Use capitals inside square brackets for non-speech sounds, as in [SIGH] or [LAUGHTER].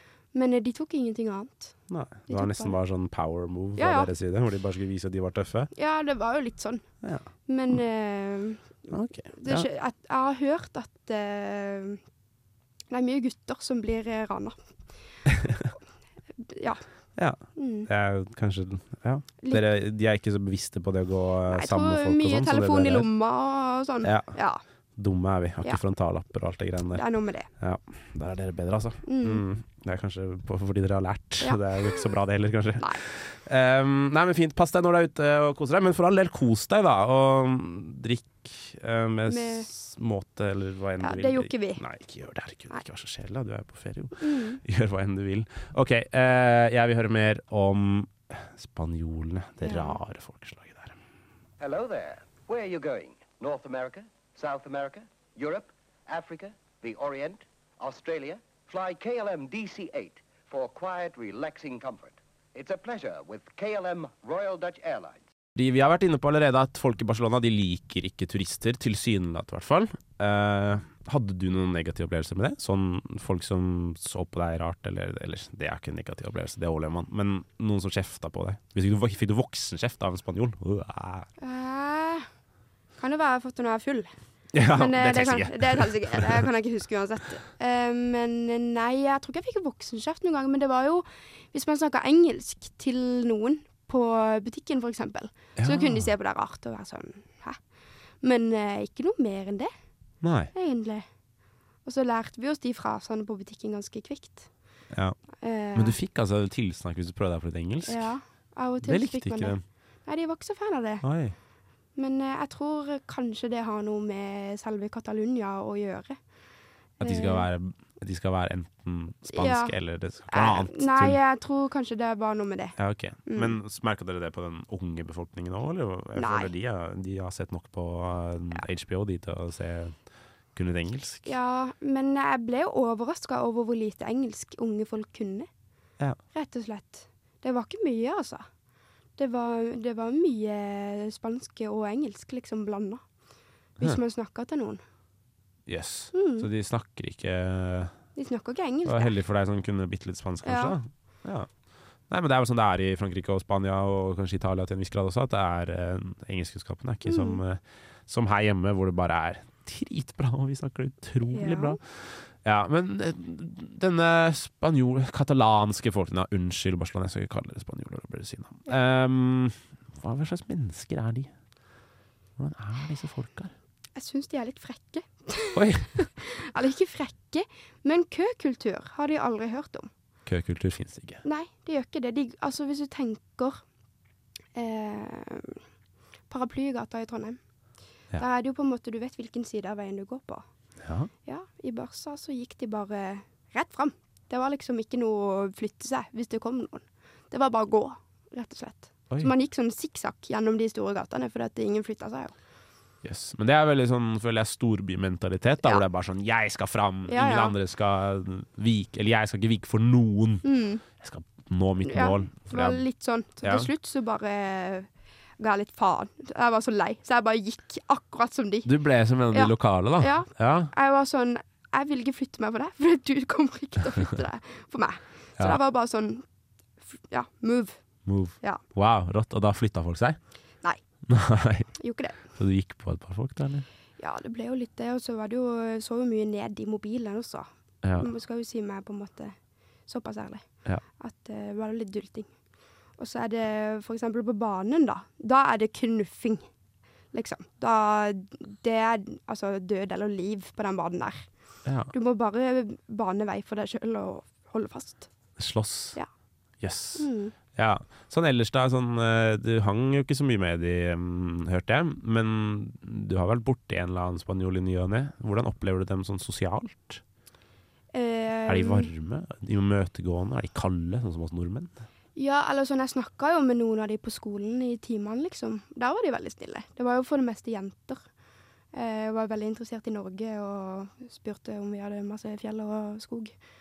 Men eh, de tok ingenting annet. Nei. De Det var tok nesten bare sånn power move fra Ja, ja. deres side, hvor de bare skulle vise at de var tøffe. Ja, det var jo litt sånn. Ja. Men eh, Ok. det, skje- at, jeg har hørt at eh, det er mye gutter som blir eh, [LAUGHS] rana. ja. Ja. Mm. Det er jo kanskje Ja. Litt- Dere, de er ikke så bevisste på det å gå eh, Jeg sammen med tror folk og mye sånn. så det telefon dere- i lomma og sånn. Ja. Ja. Dumme er vi. Har ikke Ja. frontallapper og alt det greiene Det der. er noe med det. Ja, Der er dere bedre, altså. Mm. Mm. Det er kanskje på, fordi dere har lært. Ja. [LAUGHS] Det er jo ikke så bra det heller, kanskje. Nei. Um, nei, men fint. Pass deg når du er ute og koser deg. Men for all del, kos deg, da. Og drikk eh, med, Med- s- måte, eller hva enn Ja, du vil. det gjorde ikke vi. Nei, ikke gjør det. Herregud, Nei. Mm. ikke vær så kjedelig. da. Du er jo på ferie, jo. [LAUGHS] Gjør hva enn du vil. OK, eh, jeg vil høre mer om spanjolene. Det Ja. rare folkeslaget der. Hello there. Where are you going? North America? South America? Europe? Africa? The Orient? Australia? Fly KLM DC-8 for quiet, relaxing comfort. It's a pleasure with KLM Royal Dutch Airlines. De, vi har vært inne på allerede at folk i Barcelona de liker ikke turister, tilsynelatende i hvert fall. Eh, hadde du noen negative opplevelser med det? Sånn folk som så på deg rart, eller, eller Det er ikke en negativ opplevelse, det overlever man. Men noen som kjefta på deg? Hvis ikke du fikk du voksenkjeft av en spanjol? ah. Uæ. Eh, kan jo være jeg har fått det når jeg er full. Ja, Men, eh, det det, telles kan, ikke. det telles ikke. Det kan jeg ikke huske uansett. Eh, men eh, nei, jeg tror ikke jeg fikk voksenkjeft noen gang. Men det var jo hvis man snakka engelsk til noen på butikken, f.eks., eksempel så Ja. kunne de se på deg rart og være sånn hæ? Men eh, ikke noe mer enn det, Nei. egentlig. Og så lærte vi oss de frasene på butikken ganske kvikt. Ja. Eh, Men du fikk altså tilsnakk hvis du prøvde deg på litt engelsk? Ja, av og til det så likte fikk ikke man det. dem. Nei, de var ikke så fan av det. Oi. Men eh, jeg tror kanskje det har noe med selve Catalunya å gjøre. At de skal være, at de skal være enten spansk Eh. Ja. eller det skal ikke være noe Eh, annet Nei, tull. jeg tror kanskje det er bare noe med det. Ja, ok. Mm. Men merka dere det på den unge befolkningen òg, eller? Jeg Nei. føler de, er, de har sett nok på eh, HBO de til å se kunne litt engelsk. Ja, men jeg ble jo overraska over hvor lite engelsk unge folk kunne. Ja. Rett og slett. Det var ikke mye, altså. Det var, det var mye spansk og engelsk liksom blanda. Hvis Ja. man snakka til noen. Yes. Mm. Hm. Så de snakker ikke De snakker ikke Det engelsk. var der. heldig for deg som kunne bitte litt spansk, Ja. kanskje? da? Ja. Nei, men Det er vel sånn det er i Frankrike og Spania og kanskje Italia til en viss grad også, at det er eh, engelskkunnskapene er ikke som, Mm. eh, som her hjemme, hvor det bare er dritbra, og vi snakker det utrolig Ja. bra. Ja, men eh, denne spanjol... katalanske folkene ja, Unnskyld, Barcelona, jeg skal ikke kalle dere spanjoler. det burde jeg si nå. Ehm, hva hva slags mennesker er de? Hvordan er disse folka? Jeg syns de er litt frekke. Oi! [LAUGHS] Eller ikke frekke, men køkultur har de aldri hørt om. Køkultur fins ikke. Nei, de gjør ikke det. De, altså hvis du tenker eh, Paraplygata i Trondheim. Ja. Der er det jo på en måte Du vet hvilken side av veien du går på. Ja. Ja, I Barca så gikk de bare rett fram. Det var liksom ikke noe å flytte seg hvis det kom noen. Det var bare å gå, rett og slett. Oi. Så man gikk sånn sikksakk gjennom de store gatene, fordi at ingen flytta seg jo. Yes. Men det er veldig sånn, føler jeg, storbymentalitet, da, Ja. hvor det er bare sånn 'jeg skal fram', Ja, ingen ja. andre skal vike, eller 'jeg skal ikke vike for noen', Mm. jeg skal nå mitt Ja, mål. Det For var jeg, litt sånn. Så Ja. til slutt så bare ga jeg litt faen. Jeg var så lei, så jeg bare gikk akkurat som de. du ble som en av de Ja. lokale, da. Ja. Ja. Jeg var sånn Jeg vil ikke flytte meg for deg, [LAUGHS] for du kommer ikke til å flytte deg for meg. Så Ja. det var bare sånn f- Ja, move. Move. Ja. Wow, rått. Og da flytta folk seg? Nei. [LAUGHS] Nei. Gjorde ikke det. Så du gikk på et par folk, da, eller? Ja, det ble jo litt det, og så var det jo så jo mye ned i mobilen også. Ja. Man skal jo si meg på en måte såpass ærlig Ja. at eh, det var jo litt dulting. Og så er det for eksempel på banen, da. Da er det knuffing, liksom. Da Det er altså død eller liv på den banen der. ja. Du må bare bane vei for deg sjøl og holde fast. Slåss. Ja. Yes. Mm. Ja. Sånn ellers, da. Sånn, eh, du hang jo ikke så mye med i, mm, hørte jeg, men du har vært borti en eller annen spanjol i ny og ne. Hvordan opplever du dem sånn sosialt? Er de Ehm, varme? Er De imøtegående? Er de kalde, sånn som oss nordmenn? Ja, eller sånn, jeg snakka jo med noen av de på skolen i timene, liksom. Der var de veldig snille. Det var jo for det meste jenter. Eh, Jeg var veldig interessert i Norge og spurte om vi hadde masse fjell og skog.